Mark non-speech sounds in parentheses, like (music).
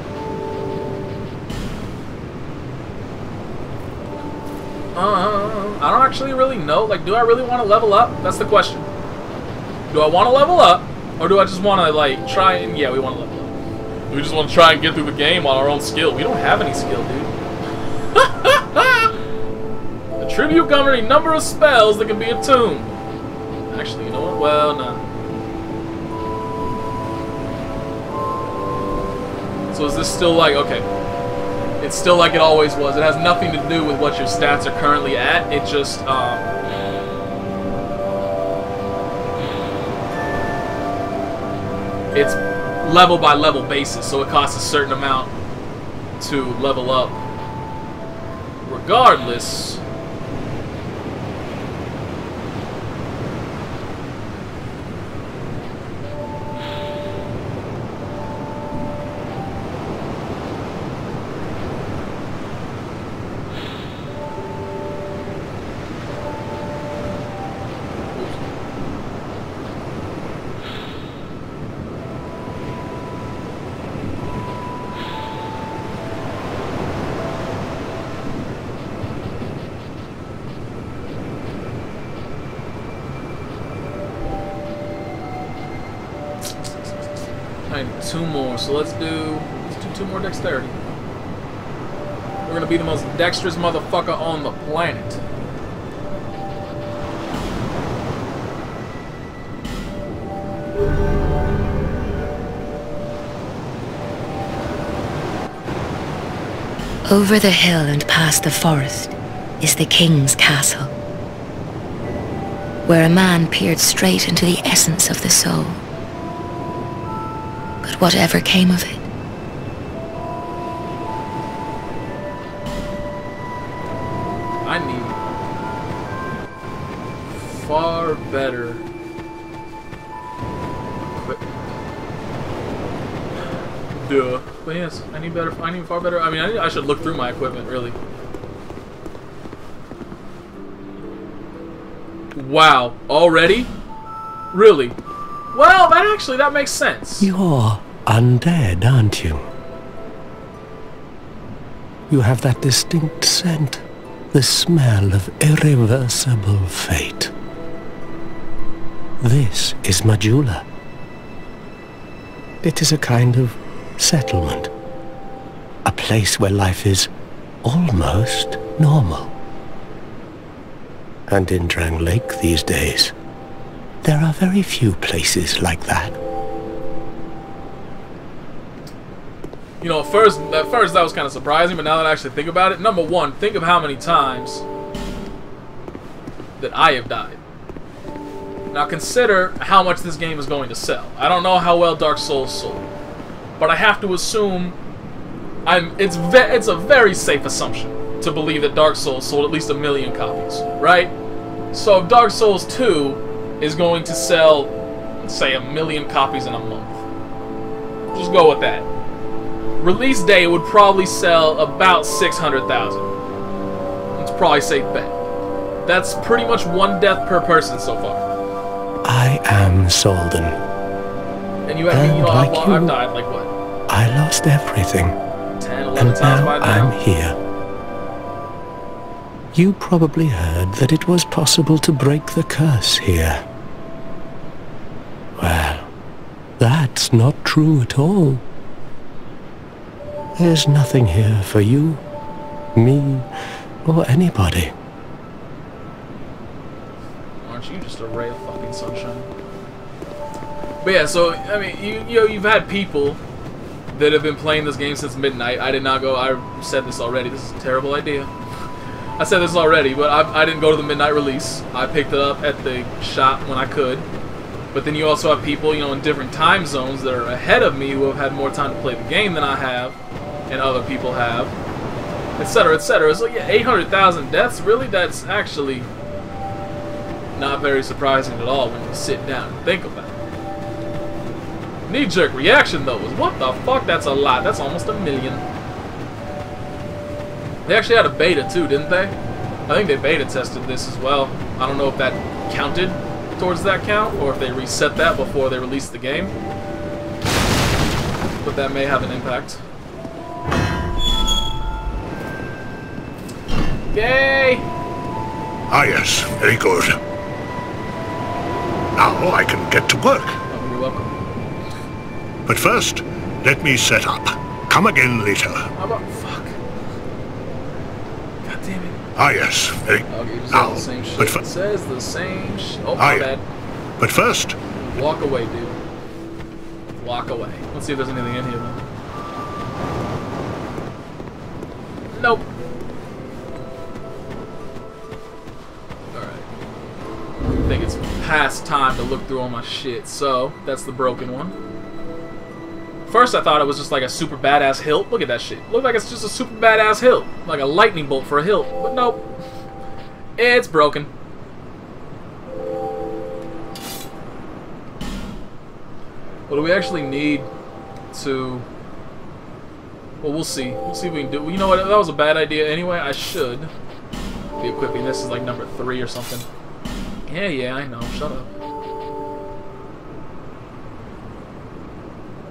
Actually really know. Like, do I really want to level up? That's the question. Do I want to level up, or do I just want to like try and yeah, we want to level up. We just want to try and get through the game on our own skill. We don't have any skill, dude. (laughs) Attribute governing number of spells that can be attuned. Actually, you know what? Well, no. So is this still like okay? It's still like it always was. It has nothing to do with what your stats are currently at. It just um, it's level by level basis, so it costs a certain amount to level up. Regardless, I need two more, so let's do let's do two more dexterity. We're gonna be the most dexterous motherfucker on the planet. Over the hill and past the forest is the king's castle, where a man peered straight into the essence of the soul. But whatever came of it, I need far better equipment. Duh. But yes, I need better. I need far better. I mean, I, need, I should look through my equipment really. Wow, already? Really? Well, that actually that makes sense. You're undead, aren't you? You have that distinct scent, the smell of irreversible fate. This is Majula. It is a kind of settlement. A place where life is almost normal. And in Drangleic these days, there are very few places like that. You know, at first, at first that was kind of surprising, but now that I actually think about it, number one, think of how many times that I have died. Now consider how much this game is going to sell. I don't know how well Dark Souls sold, but I have to assume I'm. It's it's a very safe assumption to believe that Dark Souls sold at least a million copies, right? So if Dark Souls 2 is going to sell, say, a million copies in a month. Just go with that. Release day it would probably sell about 600,000. It's probably safe bet. That's pretty much one death per person so far. I am Saulden. And you, and you know, like I've, you, I've died like what? I lost everything. 10, 11 And times now by now. I'm here. You probably heard that it was possible to break the curse here. Well, that's not true at all. There's nothing here for you, me, or anybody. Aren't you just a ray of fucking sunshine? But yeah, so I mean, you you know, you've had people that have been playing this game since midnight. I did not go. I said this already. This is a terrible idea. I said this already, but I, I didn't go to the midnight release. I picked it up at the shop when I could. But then you also have people, you know, in different time zones that are ahead of me who have had more time to play the game than I have, and other people have, etc., etc. So yeah, 800,000 deaths. Really, that's actually not very surprising at all when you sit down and think about it. Knee-jerk reaction though is what the fuck? That's a lot. That's almost a million. They actually had a beta too, didn't they? I think they beta tested this as well. I don't know if that counted towards that count or if they reset that before they released the game. But that may have an impact. Yay! Ah, yes, very good. Now I can get to work. Oh, you're welcome. But first, let me set up. Come again later. How about fuck? God damn it. Ah, yes, very Okay, it now. the same shit. But, It says the same sh- Oh, Ah, my yeah. bad. but first, Walk away, dude. Walk away. Let's see if there's anything in here, past time to look through all my shit, so that's the broken one. First, I thought it was just like a super badass hilt. Look at that shit. Look like it's just a super badass hilt. Like a lightning bolt for a hilt. But nope. It's broken. What do we actually need to... Well, we'll see. We'll see if we can do. You know what? That was a bad idea anyway. I should be equipping this as like number three or something. Yeah, yeah, I know. Shut up.